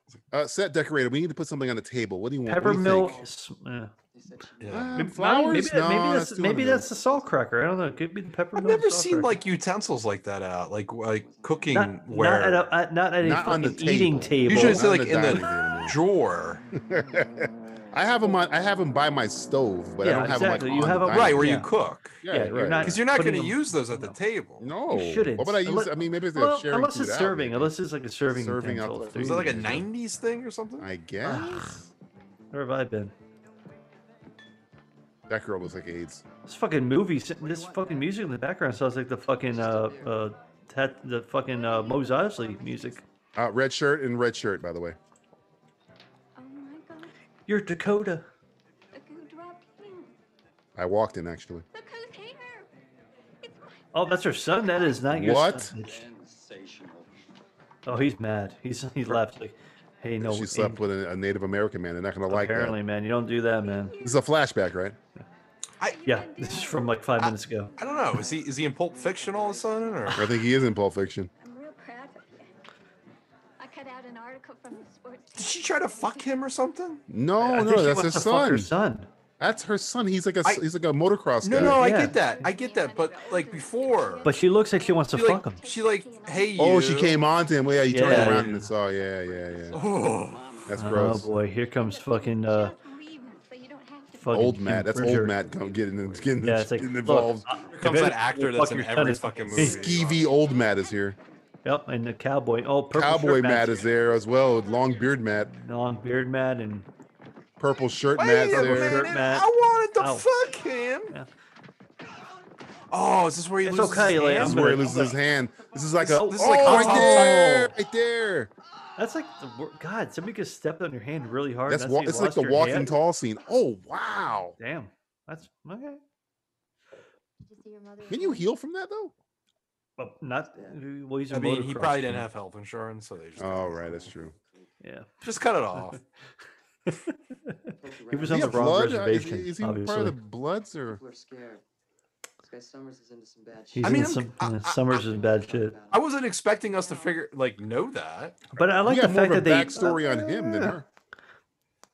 Uh, set decorator, we need to put something on the table. What do you want? Pepper what do you mill. think? is- uh, Um, Maybe, flowers? maybe, that- maybe No, that's that's too maybe unreal. that's the salt cracker. I don't know. It could be the pepper. I've mill never salt seen cracker. like utensils like that out, like like cooking not, where. not at a uh, not at a Not on the fucking eating table. table. Usually it's Not on like the in dining the drawer, I have them on. I have them by my stove, but I Yeah, don't have exactly. them You like on have the 'em- dining right, where you Yeah. cook. Yeah, Yeah, you're right. not- Because you're not Putting going to them- use those at the table. No, You shouldn't. What would I use? Unless- I mean, maybe they're well, sharing unless food it's out, serving, maybe. unless it's like a serving, Serving utensil, outlet. too. Was that like a '90s thing or something? I Ah. guess Where have I been? that girl was like AIDS. This fucking movie, s- this fucking music in the background sounds like the fucking uh uh tat, the fucking uh Mose Isley music. Uh, red shirt and red shirt, by the way. Oh my god. You're Dakota. The goo dropped in. I walked in actually. Look who's here. It's my Oh, that's her son. That is not your What? son, bitch. Oh, he's mad. He's he left like, hey, no. she ain't- slept with a, a Native American man. They're not gonna like apparently, man, you don't do that, man. that. This is a flashback, right? Yeah, this is from like five minutes ago. I don't know. Is he is he in Pulp Fiction all of a sudden? Or I think he is in Pulp Fiction. I'm real proud of you. I cut out an article from the sports. did she try to fuck him or something? Oh, No, I think no, she that's wants his to fuck her son. son. That's her son. He's like a I- he's like a motocross No, guy. no, I Yeah. get that. I get that. But like before, But she looks like she wants to she like fuck him. she like hey oh, she you. came on to him. Well, yeah, he turned Yeah. around and saw. Yeah, yeah, yeah. Oh, That's Oh gross. boy, here comes fucking uh Just leave him so you don't have to. fucking old Jim Matt. That's Bridger. old Matt come getting in- getting, Yeah, it's like getting look, involved. uh, here comes if that any- actor fuck that's in your son every is- fucking movie. Skeevy old Matt is here. Yep, and the cowboy. Oh, purple Cowboy shirt Matt is there as well. Long beard Matt. long beard Matt, and Purple shirt Wait Matt's a there. minute! Matt. I wanted to Ow. fuck him. Yeah. Oh, is this where he It's loses okay, his like, hand? This is I'm where he gonna- loses his hand. This is like a This- oh, this is like right hot there, tub. right there. that's like the wor- God. Somebody could step on your hand really hard. That's and wa- how you it's like lost the your Walking hand. Tall scene. Oh wow! Damn, that's okay. Did you see your mother? Can you heal from that though? But not well. He's a I mean, he motocross probably didn't man. have health insurance, so they just Oh right, that's true. Yeah. just cut it off. he was Does on he the have wrong blood? Uh, Is, reservation. is he obviously. part of the Bloods or? People are scared. This guy Summers is into some bad He's shit. I mean, in I'm- some I- uh, I- Summers is bad shit. I wasn't expecting us to figure like know that. But I like we the got more fact of a that they backstory on him than her.